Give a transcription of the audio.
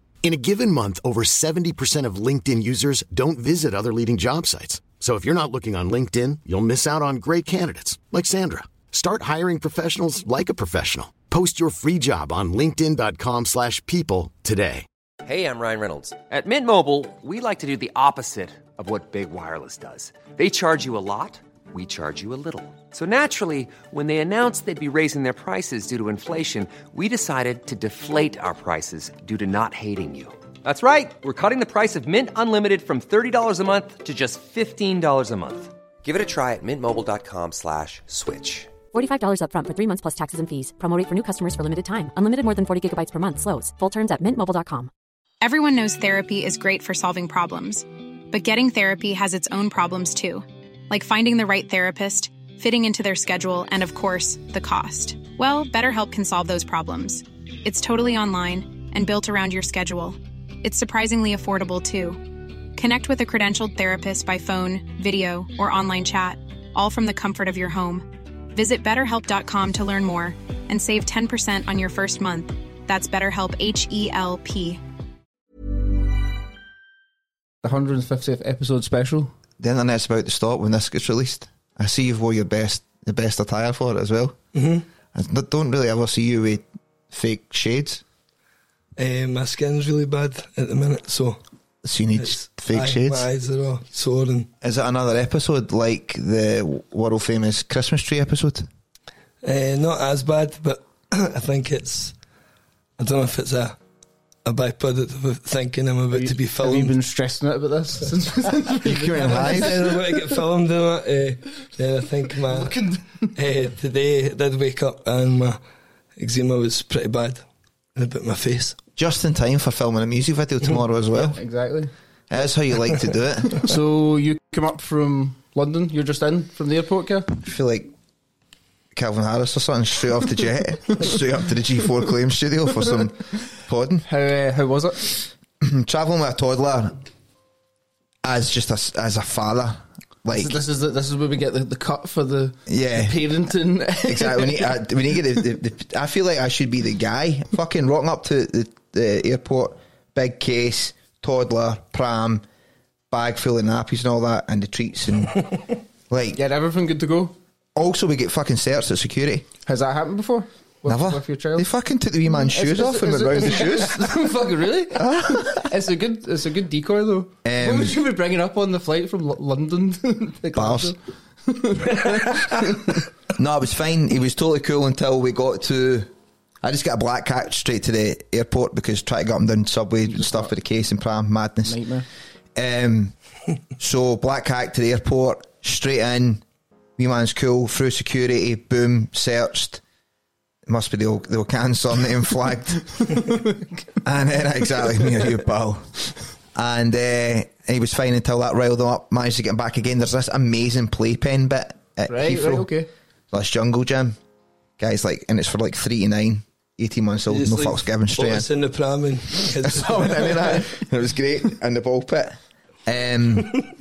In a given month, over 70% of LinkedIn users don't visit other leading job sites. So if you're not looking on LinkedIn, you'll miss out on great candidates like Sandra. Start hiring professionals like a professional. Post your free job on linkedin.com/people today. Hey, I'm Ryan Reynolds. At Mint Mobile, we like to do the opposite of what Big Wireless does. They charge you a lot, we charge you a little. So naturally, when they announced they'd be raising their prices due to inflation, we decided to deflate our prices due to not hating you. That's right. We're cutting the price of Mint Unlimited from $30 a month to just $15 a month. Give it a try at mintmobile.com slash switch. $45 upfront for three months plus taxes and fees. Promo rate for new customers for limited time. Unlimited more than 40 gigabytes per month. Slows. Full terms at mintmobile.com. Everyone knows therapy is great for solving problems, but getting therapy has its own problems too, like finding the right therapist, fitting into their schedule, and of course, the cost. Well, BetterHelp can solve those problems. It's totally online and built around your schedule. It's surprisingly affordable too. Connect with a credentialed therapist by phone, video, or online chat, all from the comfort of your home. Visit betterhelp.com to learn more and save 10% on your first month. That's BetterHelp H E L P. The 150th episode special. The internet's about to stop when this gets released. I see you've wore your best, the best attire for it as well. Mm-hmm. I don't really ever see you with fake shades. Uh, my skin's really bad at the minute, so So you need it's fake aye, shades. My eyes are all sore and Is it another episode like the world famous Christmas tree episode? uh, not as bad, but I think it's. I don't know if it's a a byproduct of thinking I'm about to be Have you filmed. been stressing out about this? Since, You came in I live. I'm about to get filmed and that. Uh, then I think my uh, today I did wake up and my eczema was pretty bad and about my face. Just in time for filming a music video tomorrow as well. exactly. That's how you like to do it. So you come up from London. You're just in from the airport, Kev? I feel like Calvin Harris or something straight off the jet, straight up to the G4 Claim Studio for some podding. How uh, how was it? Traveling with a toddler as just a, as a father, like This is the, this is where we get the, the cut for the, Yeah. the parenting. exactly. When you, uh, when you get the, the, the, I feel like I should be the guy fucking rocking up to the, the airport, big case, toddler, pram, bag full of nappies and all that, and the treats and like. Get everything good to go. Also, we get fucking searched at security. Has that happened before? With, Never. with your child? They fucking took the wee man's shoes off and went round the shoes. Fucking really? it's a good it's a good decoy though. Um, what would you be bringing up on the flight from L- London? to Bars. No, it was fine. He was totally cool until we got to. I just got a black cat straight to the airport because trying to get him down subway and stuff with the case and pram madness. Nightmare. Um, so black cat to the airport, straight in. Wee man's cool through security. Boom, searched. It must be the old, the old can surname flagged. and then exactly me or you, pal. And uh, he was fine until that riled him up. Managed to get him back again. There's this amazing playpen bit at Right, Heathrow. right, okay. This jungle gym. Guys, like, and it's for like three to nine. 18 months old, no like fucks given straight in. in the pram and. And any of that. And it was great in the ball pit. Um,